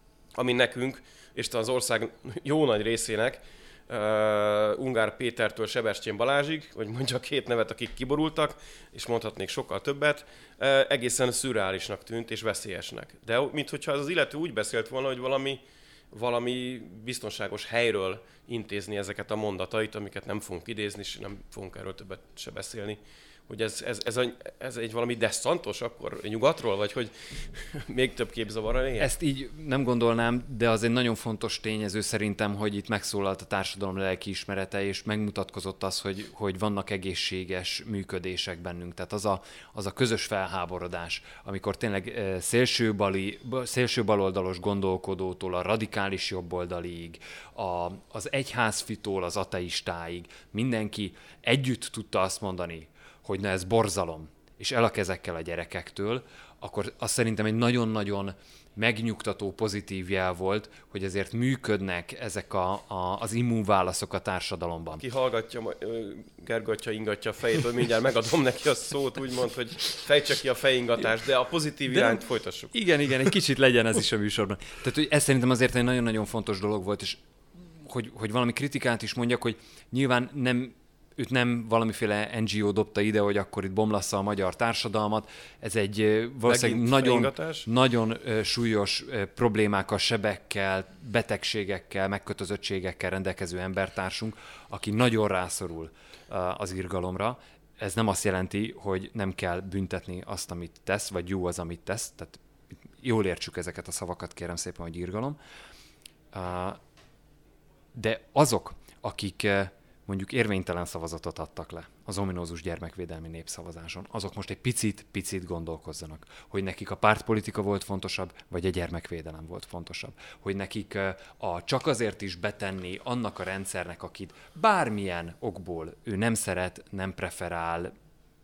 ami nekünk, és az ország jó nagy részének, uh, Ungár Pétertől Sebestyén Balázsig, hogy mondja két nevet, akik kiborultak, és mondhatnék sokkal többet, uh, egészen szürreálisnak tűnt és veszélyesnek. De mintha az illető úgy beszélt volna, hogy valami valami biztonságos helyről intézni ezeket a mondatait, amiket nem fogunk idézni, és nem fogunk erről többet se beszélni hogy ez, ez, ez, a, ez egy valami desszantos akkor nyugatról, vagy hogy még több képzavarra legyen? Ezt így nem gondolnám, de az egy nagyon fontos tényező szerintem, hogy itt megszólalt a társadalom lelkiismerete, és megmutatkozott az, hogy, hogy vannak egészséges működések bennünk. Tehát az a, az a közös felháborodás, amikor tényleg szélsőbali, szélsőbaloldalos gondolkodótól a radikális jobboldaliig, a, az egyházfitól az ateistáig mindenki együtt tudta azt mondani, hogy na ez borzalom, és el a kezekkel a gyerekektől, akkor az szerintem egy nagyon-nagyon megnyugtató pozitív jel volt, hogy ezért működnek ezek a, a, az immunválaszok a társadalomban. Ki hallgatja, gergatja, ingatja a fejét, hogy mindjárt megadom neki a szót, úgymond, hogy fejtse ki a fejingatást, de a pozitív de irányt folytassuk. Igen, igen, egy kicsit legyen ez is a műsorban. Tehát, hogy ez szerintem azért egy nagyon-nagyon fontos dolog volt, és hogy, hogy valami kritikát is mondjak, hogy nyilván nem őt nem valamiféle NGO dobta ide, hogy akkor itt bomlassza a magyar társadalmat. Ez egy valószínűleg nagyon, nagyon súlyos problémákkal, sebekkel, betegségekkel, megkötözöttségekkel rendelkező embertársunk, aki nagyon rászorul az irgalomra. Ez nem azt jelenti, hogy nem kell büntetni azt, amit tesz, vagy jó az, amit tesz. Tehát jól értsük ezeket a szavakat, kérem szépen, hogy irgalom. De azok, akik mondjuk érvénytelen szavazatot adtak le az ominózus gyermekvédelmi népszavazáson, azok most egy picit, picit gondolkozzanak, hogy nekik a pártpolitika volt fontosabb, vagy a gyermekvédelem volt fontosabb. Hogy nekik a csak azért is betenni annak a rendszernek, akit bármilyen okból ő nem szeret, nem preferál,